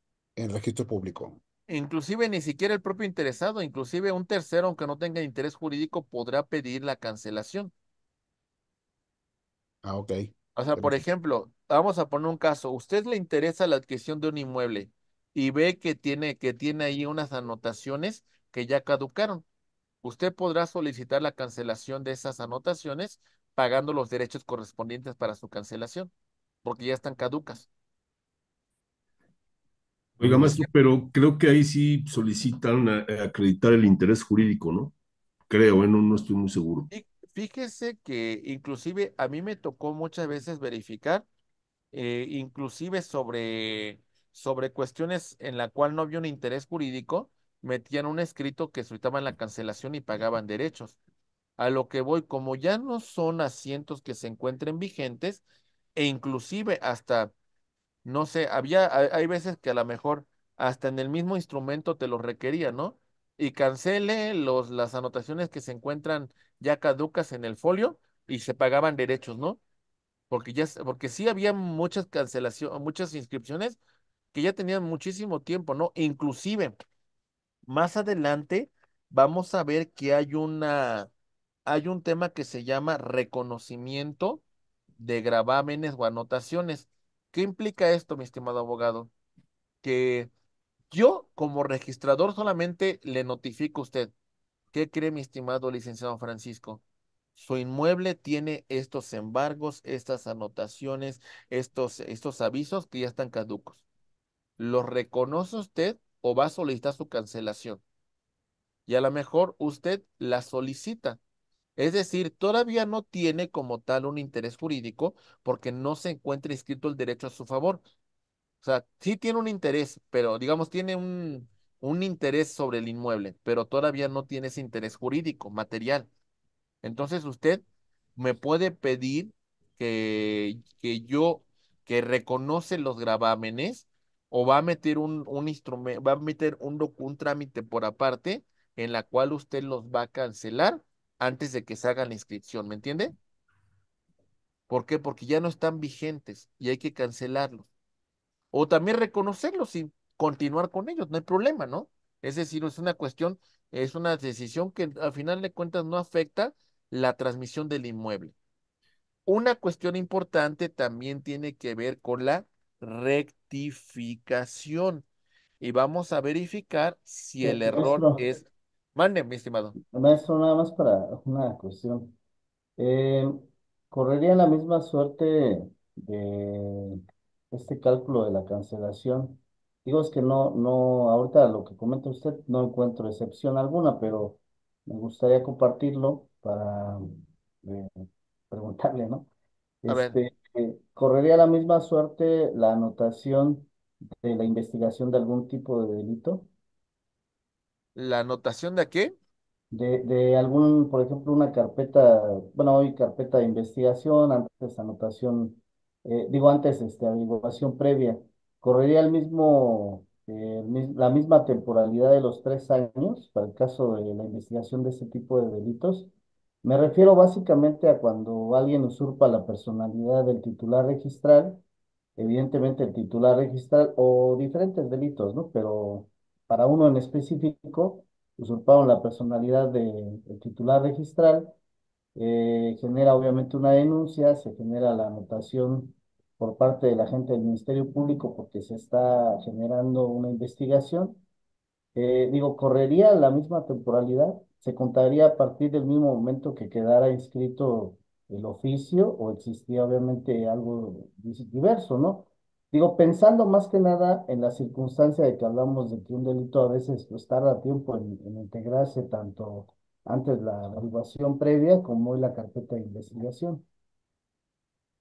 en registro público? Inclusive ni siquiera el propio interesado, inclusive un tercero, aunque no tenga interés jurídico, podrá pedir la cancelación. Ah, ok. O sea, por ejemplo, vamos a poner un caso. Usted le interesa la adquisición de un inmueble y ve que tiene, que tiene ahí unas anotaciones que ya caducaron. Usted podrá solicitar la cancelación de esas anotaciones pagando los derechos correspondientes para su cancelación, porque ya están caducas. Oiga, maestro, pero creo que ahí sí solicitan eh, acreditar el interés jurídico, ¿no? Creo, ¿eh? No, no estoy muy seguro. Y fíjese que inclusive a mí me tocó muchas veces verificar, eh, inclusive sobre, sobre cuestiones en la cual no había un interés jurídico, metían un escrito que solicitaban la cancelación y pagaban derechos. A lo que voy, como ya no son asientos que se encuentren vigentes, e inclusive hasta, no sé, había, hay, veces que a lo mejor hasta en el mismo instrumento te lo requería, ¿no? Y cancele los, las anotaciones que se encuentran ya caducas en el folio y se pagaban derechos, ¿no? Porque ya, porque sí había muchas cancelaciones, muchas inscripciones que ya tenían muchísimo tiempo, ¿no? Inclusive, más adelante vamos a ver que hay una, hay un tema que se llama reconocimiento de gravámenes o anotaciones. ¿Qué implica esto, mi estimado abogado? Que yo como registrador solamente le notifico a usted. ¿Qué cree, mi estimado licenciado Francisco? Su inmueble tiene estos embargos, estas anotaciones, estos, estos avisos que ya están caducos. ¿Los reconoce usted o va a solicitar su cancelación? Y a lo mejor usted la solicita. Es decir, todavía no tiene como tal un interés jurídico porque no se encuentra inscrito el derecho a su favor. O sea, sí tiene un interés, pero digamos, tiene un, un interés sobre el inmueble, pero todavía no tiene ese interés jurídico, material. Entonces usted me puede pedir que, que yo, que reconoce los gravámenes o va a meter un, un instrumento, va a meter un, un trámite por aparte en la cual usted los va a cancelar antes de que se haga la inscripción, ¿me entiende? ¿Por qué? Porque ya no están vigentes y hay que cancelarlos. O también reconocerlos y continuar con ellos, no hay problema, ¿no? Es decir, es una cuestión, es una decisión que al final de cuentas no afecta la transmisión del inmueble. Una cuestión importante también tiene que ver con la rectificación. Y vamos a verificar si el error maestro. es... Mande, mi estimado. Maestro, nada más para una cuestión. Eh, ¿correría la misma suerte de este cálculo de la cancelación? Digo, es que no, no, ahorita lo que comenta usted no encuentro excepción alguna, pero me gustaría compartirlo para eh, preguntarle, ¿no? A ver, Este, eh, ¿correría la misma suerte la anotación de la investigación de algún tipo de delito? ¿la anotación de qué? de, de algún, por ejemplo, una carpeta, bueno, hoy carpeta de investigación, antes anotación, eh, digo antes, este, averiguación previa, correría el mismo, eh, la misma temporalidad de los tres años para el caso de la investigación de ese tipo de delitos. Me refiero básicamente a cuando alguien usurpa la personalidad del titular registral, evidentemente el titular registral o diferentes delitos, ¿no? Pero para uno en específico, usurparon la personalidad de- del titular registral, eh, genera obviamente una denuncia, se genera la anotación por parte del agente del Ministerio Público porque se está generando una investigación eh, digo, correría la misma temporalidad, se contaría a partir del mismo momento que quedara inscrito el oficio o existía obviamente algo diverso, ¿no? Digo, pensando más que nada en la circunstancia de que hablamos de que un delito a veces pues, tarda tiempo en, integrarse tanto antes la averiguación previa como en la carpeta de investigación.